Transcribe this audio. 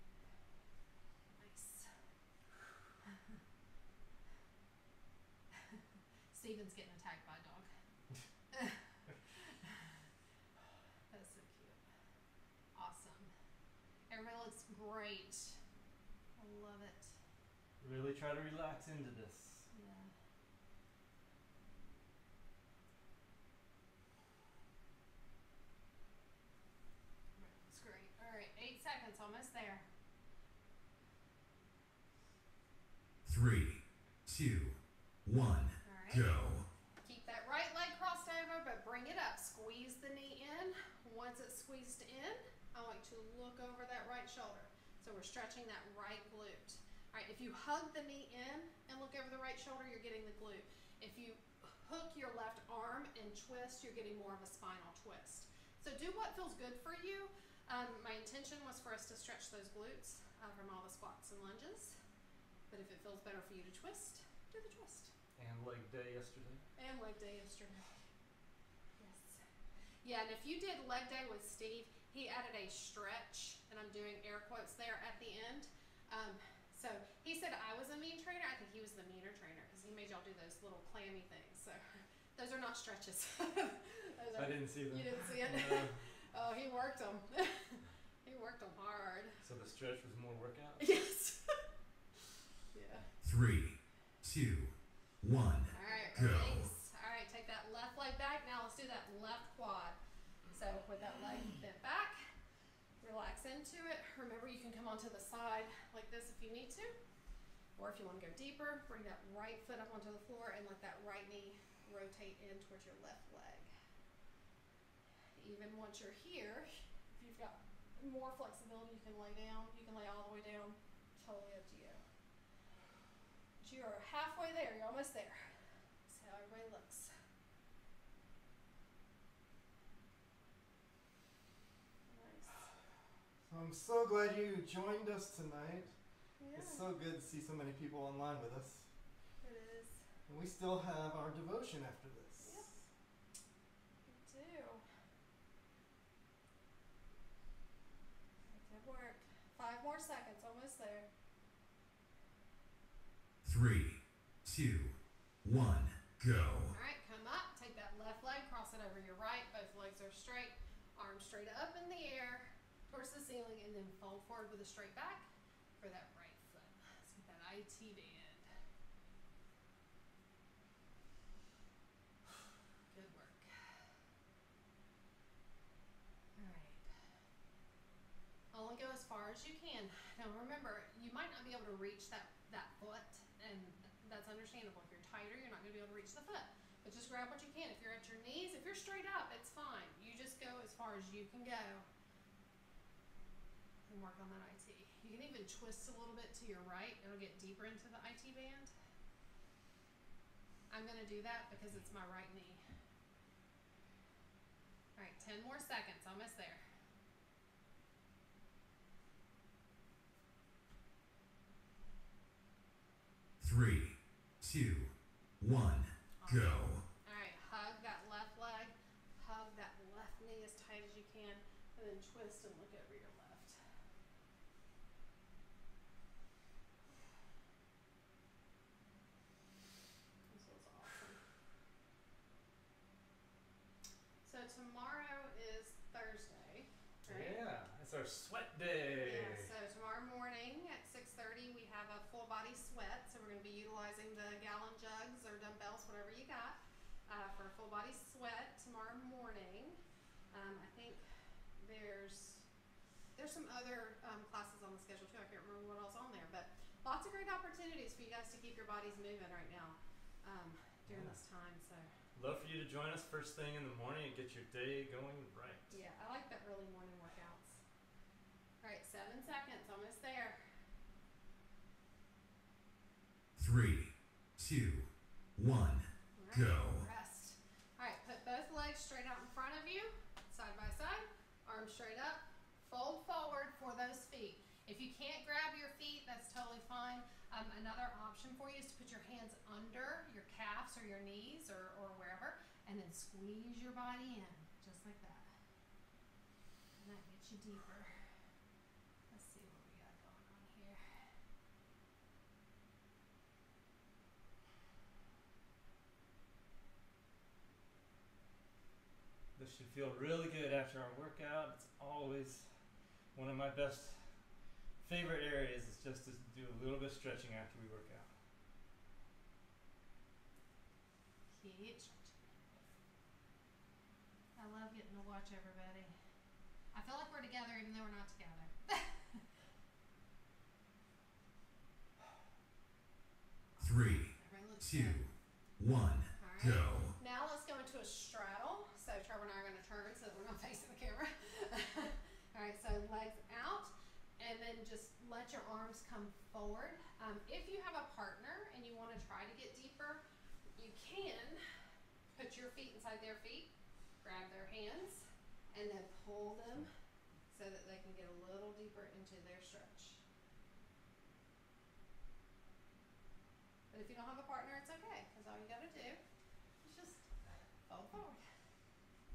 Nice. Steven's getting attacked by a dog. That's so cute. Awesome. Everybody looks great. I love it. Really try to relax into this. Yeah. It's great. All right, eight seconds almost there. Three, two, one, All right. go. Keep that right leg crossed over, but bring it up. Squeeze the knee in. Once it's squeezed in, I want you to look over that right shoulder. So we're stretching that right glute. All right, if you hug the knee in and look over the right shoulder, you're getting the glute. If you hook your left arm and twist, you're getting more of a spinal twist. So do what feels good for you. Um, my intention was for us to stretch those glutes uh, from all the squats and lunges. But if it feels better for you to twist, do the twist. And leg day yesterday. And leg day yesterday. Yes. Yeah, and if you did leg day with Steve, he added a stretch, and I'm doing air quotes there at the end. Um, so he said I was a mean trainer. I think he was the meaner trainer because he made y'all do those little clammy things. So those are not stretches. those I didn't see them. you didn't see it? No. oh, he worked them. he worked them hard. so the stretch was more workout. Yes. yeah. Three, two, one. All right, Go. release. All right, take that left leg back. Now let's do that left quad. So with that leg bent back, relax into it. Remember, you can come onto the side like this if you need to. Or if you want to go deeper, bring that right foot up onto the floor and let that right knee rotate in towards your left leg. Even once you're here, if you've got more flexibility, you can lay down. You can lay all the way down. Totally up to you. But you are halfway there. You're almost there. See how everybody looks. Nice. So I'm so glad you joined us tonight. Yeah, It's so good to see so many people online with us. it is. And we still have our devotion after this. Yep. You do. Good work. Five more seconds. Almost there. Three, two, one, go. All right, come up. Take that left leg, cross it over your right. Both legs are straight. Arms straight up in the air towards the ceiling, and then fall forward with a straight back for that right foot. Let's get that IT band. Good work. All right. Only go as far as you can. Now remember, you might not be able to reach that, that foot, and that's understandable. If you're tighter, you're not going to be able to reach the foot. But just grab what you can. If you're at your knees, if you're straight up, it's fine. You just go as far as you can go and work on that IT. You can even twist a little bit to your right. It'll get deeper into the IT band. I'm going to do that because it's my right knee. All right, 10 more seconds. Almost there. Three, two, one, go. All right, hug that left leg, hug that left knee as tight as you can, and then twist and look over your left. This was awesome. So tomorrow is Thursday, right? Yeah, it's our sweat day. Yeah, so tomorrow morning at six thirty, we have a full body sweat, so we're gonna be utilizing the gallon jugs or dumbbells, whatever you got, uh, for a full body sweat tomorrow morning. Um, I think there's, there's some other, um, classes on the schedule too, I can't remember what else on there, but lots of great opportunities for you guys to keep your bodies moving right now, um, during Yeah. this time, so. Love for you to join us first thing in the morning and get your day going right. Yeah, I like the early morning workouts. Alright, seven seconds, almost there. Three, two, one, Alright, go. Rest. Alright, put both legs straight out in front of you, side by side, arms straight up. Fold forward for those feet. If you can't grab your feet, that's totally fine. Um, another option for you is to put your hands under your calves or your knees or, or wherever, and then squeeze your body in, just like that. And that gets you deeper. should feel really good after our workout. It's always one of my best favorite areas is just to do a little bit of stretching after we work out. Huge. I love getting to watch everybody. I feel like we're together even though we're not together. Three, two, one, right. go. Legs out, and then just let your arms come forward. Um, if you have a partner and you want to try to get deeper, you can put your feet inside their feet, grab their hands, and then pull them so that they can get a little deeper into their stretch. But if you don't have a partner, it's okay, because all you got to do is just fold forward.